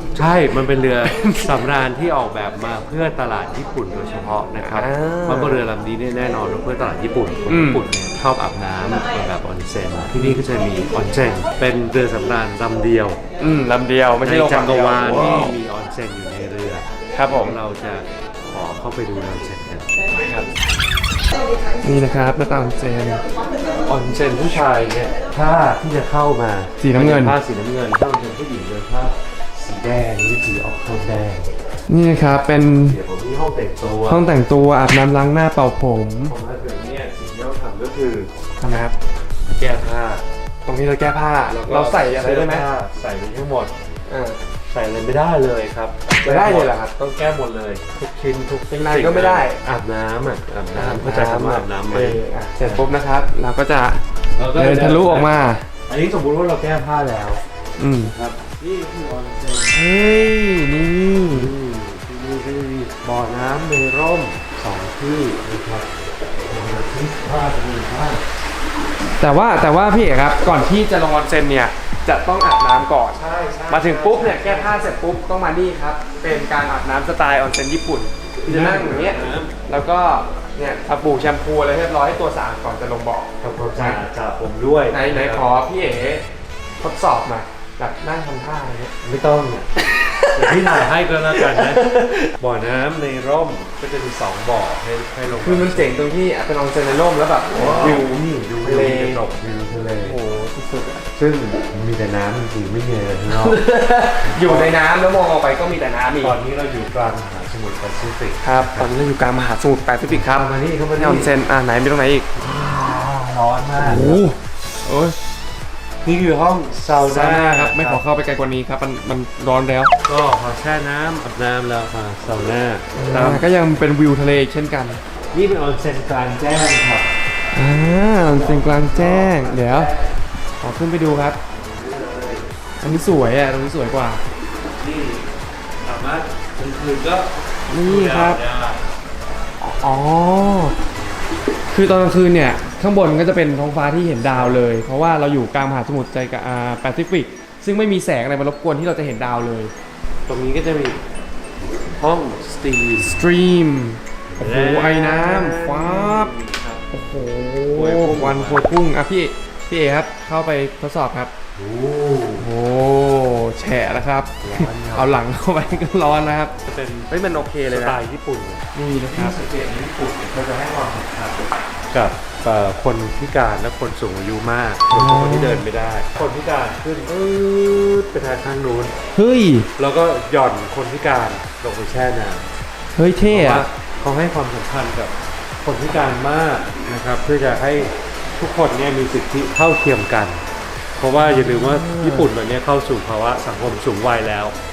ใช่มันเป็นเรือ สำราญที่ออกแบบมาเพื่อตลาดญี่ปุ่นโดยเฉพาะนะครับอ่าเพราะว่าเรือลำนี้เนี่ยแน่นอนว่าเพื่อตลาดญี่ปุ่นคนอืม ญี่ปุ่นเนี่ยชอบอาบน้ำเป็นแบบออนเซ็นที่นี่ก็จะมีออนเซ็นเป็นเรือสำราญลำเดียว อืมลำเดียวไม่ในใช่โลกจักลำรเดียววาลที่ว้าวมีออนเซ็นอยู่ในเรือครับผม เราจะขอเข้าไปดูออนเซ็นกัน นี่นะครับหน้าตาออนเซ็นออนเซ็นผู้ชายเนี่ยผ้าที่จะเข้ามาสีน้ำเงินป็ผ้าสีน้ำเงินถ้าออนเซ็นผู้หญิงเลยผ้าสีแดงนี่สีออกโทนแดงนี่นะครับเป็นเดี๋ยวผมมีห้องแต่งตัวห้องแต่งตัวอาบน้ำล้างหน้าเป่าผมผมมาถึงเนี่ยสิ่งที่เราทำก็คือทำไมครับ แก้ผ้าตรงนี้เราแก้ผ้าแล้วก็เราใส่อะไรได้ไหมเสื้อผ้าใส่ไปทั้งหมดอ่าใส่อะไรไม่ได้เลยครับไม่ได้เลยเหรอครับ ต้องแก้หมดเลย ทุกชิ้นทุกเป็นไรก็ไม่ได้ อาบน้ำอะอาบน้ำเข้าใจคำว่าอาบน้ำไหมเอออะเสร็จปุ๊บนะครับ เราก็จะเราก็เดินทะลุออกมา อันนี้สมมุติว่าเราแก้ผ้าแล้วอืมครับนี่คือออนเซ็นเฮ้ยนี่ที่นี่ก็จะมีบ่อน้ำในร่มสองที่นะครับที่ผ้าจะมีผ้า แต่ว่าแต่ว่าพี่เอกครับก่อนที่จะลงออนเซ็นเนี่ย จะต้องอาบน้ำก่อน ใช่ใช่มาถึงปุ๊บเนี่ยแก้ผ้าเสร็จปุ๊บต้องมานี่ครับ เป็นการอาบน้ำสไตล์ออนเซ็นญี่ปุ่นจะนั่งอย่างเงี้ยแล้วก็เนี่ยสบู่แชมพูอะไรเรียบร้อยให้ตัวสะอาดก่อนจะลงบ่อทำความสะอาดจากผมด้วยไหนไหนขอพี่เอ๋ทดสอบหน่อยแบบนั่งทำท่าอะไรเงี้ยไม่ต้องเนี่ย เดี๋ยวพี่ถ่ายให้ก็แล้วกันนะ บ่อน้ำในร่มก็จะมีสองบ่อให้ให้ลงคือมันเจ๋งตรงที่เป็นออนเซ็นในร่มแล้วแบบวิวิววนี่ดูทะวิวเล กระจกวิวทะเล โอ้โหสุดๆอะซึ่งมีแต่น้ำจริงๆไม่มีอะไรข้างนอก อยู่ในน้ำแล้วมองออกไปก็มีแต่น้ำอีกตอนนี้เราอยู่กลางมหาสมุทรแปซิฟิกครับตอนนี้เราอยู่กลางมหาสมุทรแปซิฟิกครับมานี่เข้ามานี่นี่ออนเซ็นอ่าไหนมีตรงไหนอีก ร้อนมากโอ้โอ้ย นี่คือห้องซาวซาน่าน่าครับไม่ขอเข้าไปไกลกว่านี้ครับมันมันร้อนแล้วก็พอแช่น้ำอาบน้ำแล้วมาซาวน่าอ่าก็ยังเป็นวิวทะเลอีกเช่นกันนี่เป็นออนเซ็นกลางแจ้งครับอ่าออนเซ็นกลางแจ้ง เดี๋ยวขอขึ้นไปดูครับ อันนี้สวยอะตรงนี้สวยกว่านี่สามารถกลางคืนก็นี่ครับดูดาวได้อ๋อ คือตอนกลางคืนเนี่ย ข้างบนก็จะเป็นท้องฟ้าที่เห็นดาวเลย เพราะว่าเราอยู่กลางมหาสมุทรใจกับอ่าแปซิฟิก ซึ่งไม่มีแสงอะไรมารบกวนที่เราจะเห็นดาวเลย ตรงนี้ก็จะมีห้องสตรีมสตรีมโอ้โหไอ้น้ำฟ้าบครับโอ้โหโวยพุ่งวันโพวยพุ่งอะพี่พี่เอครับเข้าไปทดสอบครับโอ้โอ้แฉะแล้วครับร้อนครับ เอาหลังเข้าไปก็ร้อนนะครับเป็นเฮ้ยมันโอเคสเลยไตนะล์ญี่ปุ่นนี่นะครับสังเกตในญี่ปุ่นเนี่ยเขาจะให้ความสำคัญกับ เอ่อคนพิการและคนสูงอายุมากโดยเฉพาะคนที่เดินไม่ได้ คนพิการขึ้นปื๊ดไปทางข้างนู้น เฮ้ย แล้วก็หย่อนคนพิการลงไปแช่น้เฮ้ยำเท่เพราะว่าอะเขาให้ความสำคัญกับคนพิการมากนะครับ เพื่อจะให้ทุกคนเนี่ยมีสิทธิเท่าเทียมกัน เพราะว่าอย่าลืมว่าญี่ปุ่นตอนนี้เข้าสู่ภาวะสังคมสูงวัยแล้ว